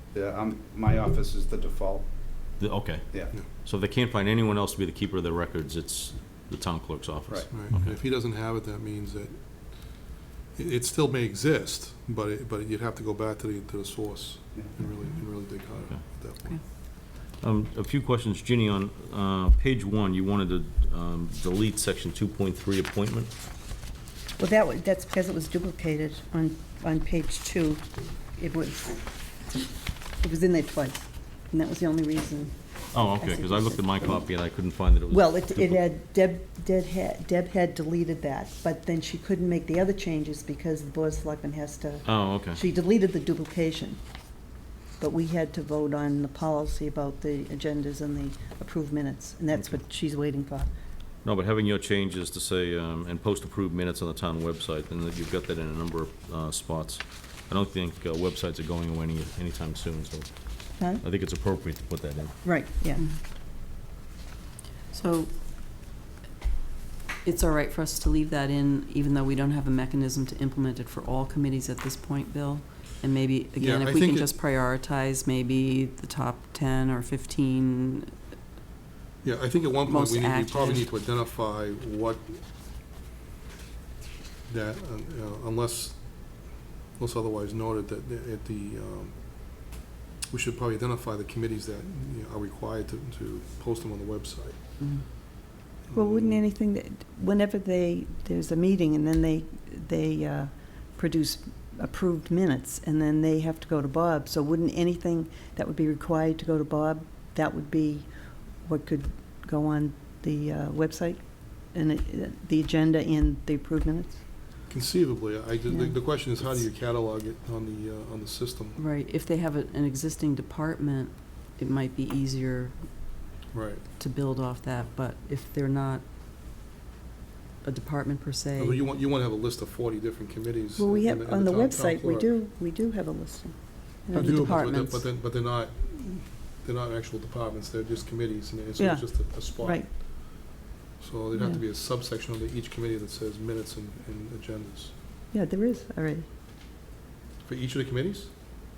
The- um, My office is the default, The- Okay, yeah. so if they can't find anyone else to be the keeper of their records, it's the town clerk's office. Right, and if he doesn't have it, that means that it, it still may exist, but it, but you'd have to go back to the, to the source Yeah. and really, and really dig hard at that point. Um, a few questions, Ginny, on, uh, page one, you wanted to, um, delete section two point three appointment? Well, that was, that's because it was duplicated on, on page two. It was, it was in there twice, and that was the only reason. Oh, okay, because I looked at my copy and I couldn't find that it was. Well, it, it dupli- had, Deb, Deb had, Deb had deleted that, but then she couldn't make the other changes because the board of selectmen has to, Oh, okay, she deleted the duplication. But we had to vote on the policy about the agendas and the approved minutes, and that's what she's waiting for. no, but having your changes to say, um, and post approved minutes on the town website, and that you've got that in a number of, uh, spots. I don't think, uh, websites are going away any, anytime soon, so Huh? I think it's appropriate to put that in. Right, yeah. Mm. So it's all right for us to leave that in, even though we don't have a mechanism to implement it for all committees at this point, Bill? And maybe, again, Yeah, I if we think can it- just prioritize maybe the top 10 or 15, Yeah, I think at one point, Most we need, we probably active. need to identify what that, uh, uh, unless, unless otherwise noted, that the- at the, um, we should probably identify the committees that you know, are required to, to post them on the website. Well, wouldn't Um, anything that, whenever they, there's a meeting and then they, they uh, produce approved minutes and then they have to go to Bob, so wouldn't anything that would be required to go to Bob, that would be what could go on the uh, website? And it- the agenda and the approved minutes? Conceivably, I, did- the, Yeah. the question is, how do you catalog it on the, uh, on the system? right, if they have a- an existing department, it might be easier Right. to build off that, but if they're not a department per se. Although You want, you want to have a list of forty different committees. Well, we and- have, and on the town- town website, we clerk. do, we do have a listing. I do, the but- but they're- departments. But then, but they're not, they're not actual departments, they're just committees, and it's Yeah. it's just a- a spot. Right, So there'd have to Yeah. be a subsection under each committee that says minutes and, and agendas. yeah, there is already, For each of the committees?